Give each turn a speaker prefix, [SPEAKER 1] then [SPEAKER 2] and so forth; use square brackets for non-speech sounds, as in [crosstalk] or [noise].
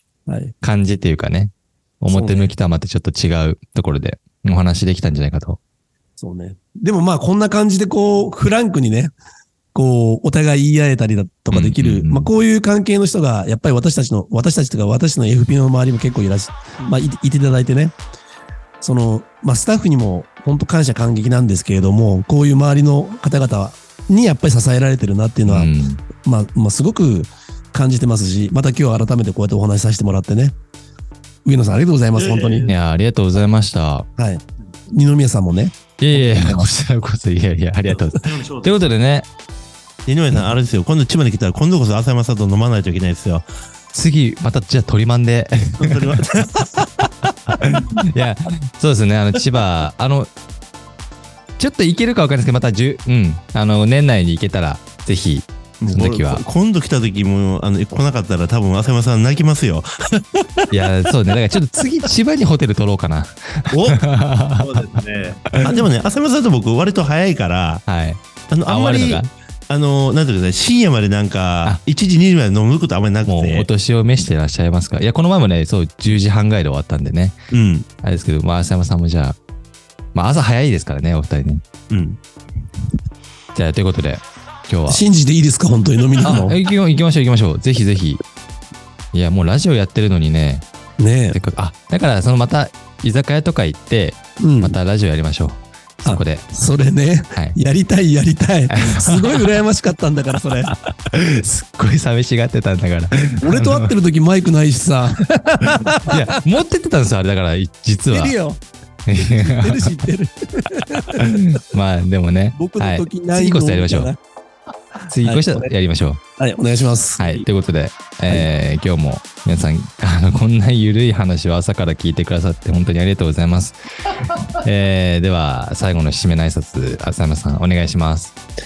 [SPEAKER 1] はい。
[SPEAKER 2] 感じっていうかね、表向きとはまたちょっと違うところでお話できたんじゃないかと。
[SPEAKER 1] そうね。でもまあこんな感じでこう、フランクにね、こう、お互い言い合えたりだとかできる、
[SPEAKER 2] うんうんうん
[SPEAKER 1] まあこういう関係の人が、やっぱり私たちの、私たちとか私の FP の周りも結構いらっしゃ、まあいいていただいてね、その、まあスタッフにも本当感謝感激なんですけれども、こういう周りの方々にやっぱり支えられてるなっていうのは、
[SPEAKER 2] うん
[SPEAKER 1] まあ、まあすごく感じてますし、また今日改めてこうやってお話しさせてもらってね、上野さんありがとうございます、本当
[SPEAKER 2] い
[SPEAKER 1] に。
[SPEAKER 2] や、ありがとうございました。
[SPEAKER 1] はい。二宮さんもね、
[SPEAKER 2] いやいやいや、こちらこそ、いやいや、ありがとうございます。ということでね、
[SPEAKER 3] 井上さん、あれですよ。今度千葉に来たら、今度こそ浅山さんと飲まないといけないですよ。
[SPEAKER 2] 次、また、じゃあ、鳥マン [laughs] で。
[SPEAKER 3] 本当には
[SPEAKER 2] いや、そうですね、あの、千葉、あの、ちょっといけるかわかんないですけど、また10、うん、あの、年内に行けたら、ぜひ、その時は
[SPEAKER 3] こ今度来た時も、あの、来なかったら多分、浅山さん泣きますよ。
[SPEAKER 2] いや、そうね、だからちょっと次、千葉にホテル取ろうかな。
[SPEAKER 3] おそうですね。あ、でもね、浅山さんと僕、割と早いから、
[SPEAKER 2] はい。
[SPEAKER 3] あの、あんま
[SPEAKER 2] 終
[SPEAKER 3] り、
[SPEAKER 2] わるの
[SPEAKER 3] あの、なんていうかね、深夜までなんか
[SPEAKER 2] あ、
[SPEAKER 3] 1時、2時まで飲むことあんまりなく
[SPEAKER 2] もう、お
[SPEAKER 3] て、
[SPEAKER 2] 年を召してらっしゃいますか。いや、この前もね、そう、10時半ぐらいで終わったんでね、
[SPEAKER 3] うん、
[SPEAKER 2] あれですけど、まあ、浅山さんもじゃあ、まあ、朝早いですからね、お二人ね。
[SPEAKER 3] うん。
[SPEAKER 2] じゃあ、ということで、今日は。
[SPEAKER 1] 信じていいですか本当に飲みに行く
[SPEAKER 2] あ
[SPEAKER 1] の。
[SPEAKER 2] 行き行きましょう、行きましょう。ぜひぜひ。いや、もうラジオやってるのにね、
[SPEAKER 1] ね
[SPEAKER 2] せっかく、あ、だから、そのまた、居酒屋とか行って、
[SPEAKER 1] え。うん
[SPEAKER 2] ま。たラジオやりましょう。そこで。
[SPEAKER 1] それね。
[SPEAKER 2] はい。
[SPEAKER 1] やりたい、やりた
[SPEAKER 2] [laughs]
[SPEAKER 1] い。すごい羨ましかったんだから、それ。
[SPEAKER 2] すっごい寂しがってたんだから。
[SPEAKER 1] 俺と会ってる時マイクないしさ。
[SPEAKER 2] [laughs] いや、持ってってたんですよ、あれだから、い実
[SPEAKER 1] 出
[SPEAKER 2] は
[SPEAKER 1] る。よ。
[SPEAKER 2] [laughs]
[SPEAKER 1] 出るし、出る。
[SPEAKER 2] まあ、でもね。
[SPEAKER 1] 僕
[SPEAKER 2] は
[SPEAKER 1] の
[SPEAKER 2] い
[SPEAKER 1] 時ないの。
[SPEAKER 2] 次こそやりましょ
[SPEAKER 1] み
[SPEAKER 2] う。次こそ
[SPEAKER 1] はい
[SPEAKER 2] やりましょう。
[SPEAKER 1] たいなはい、お願いします。
[SPEAKER 2] はい。ということで、えー今日も皆さん、 [laughs] あの、こんなゆるい話を朝から聞いてくださって、本当にありがとうございます。えーでは、最後の締めの挨拶、浅山さん、お願いします。